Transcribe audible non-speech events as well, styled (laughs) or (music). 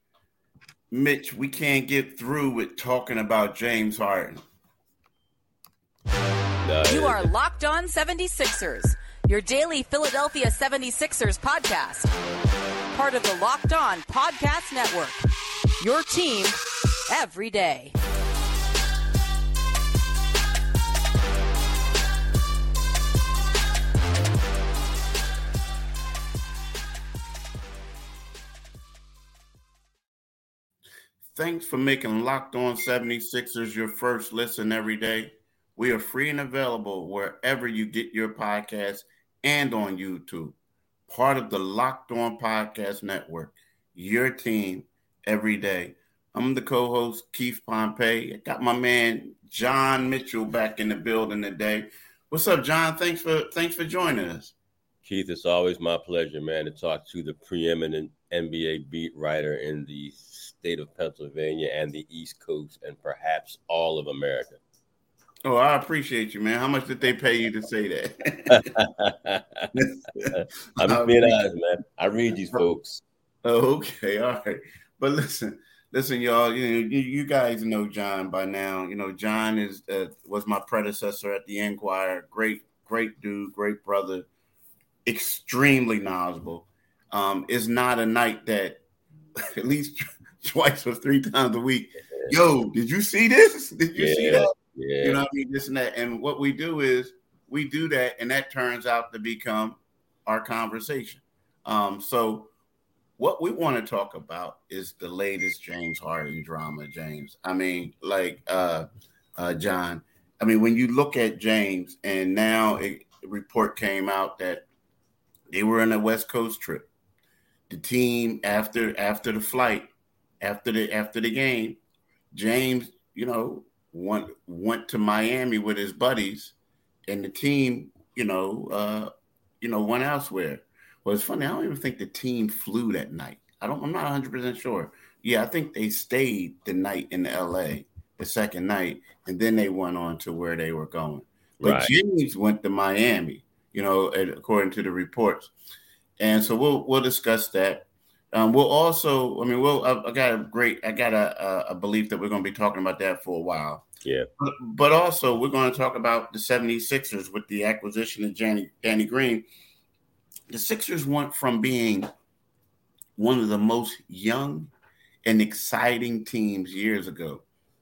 Mitch, we can't get through with talking about James Harden. You are Locked On 76ers, your daily Philadelphia 76ers podcast. Part of the Locked On Podcast Network. Your team every day. Thanks for making Locked On 76ers your first listen every day. We are free and available wherever you get your podcasts and on YouTube. Part of the Locked On Podcast Network, your team every day. I'm the co host, Keith Pompey. I got my man, John Mitchell, back in the building today. What's up, John? Thanks for thanks for joining us. Keith, it's always my pleasure, man, to talk to the preeminent NBA beat writer in the state of Pennsylvania and the East Coast and perhaps all of America. Oh, I appreciate you, man. How much did they pay you to say that? (laughs) I'm just being (laughs) honest, man. I read these folks. Oh, okay, all right. But listen, listen, y'all. You know, you, you guys know John by now. You know, John is uh, was my predecessor at the Inquirer. Great, great dude, great brother, extremely knowledgeable. Um, it's not a night that (laughs) at least (laughs) twice or three times a week. Yo, did you see this? Did you yeah, see that? Yeah. You know what I mean? This and that. And what we do is we do that, and that turns out to become our conversation. Um, so what we want to talk about is the latest James Harden drama, James. I mean, like uh uh John. I mean, when you look at James, and now a report came out that they were on a West Coast trip. The team after after the flight after the after the game, James, you know, went went to Miami with his buddies, and the team, you know, uh, you know, went elsewhere. Well, it's funny. I don't even think the team flew that night. I don't. I'm not 100 percent sure. Yeah, I think they stayed the night in L.A. the second night, and then they went on to where they were going. But Right. James went to Miami, you know, according to the reports. And so we'll we'll discuss that. Um, we'll also, I mean, we'll. I, I got a great, I got a, a, a belief that we're going to be talking about that for a while. Yeah. But, but also, we're going to talk about the 76ers with the acquisition of Danny, Danny Green. The Sixers went from being one of the most young and exciting teams years ago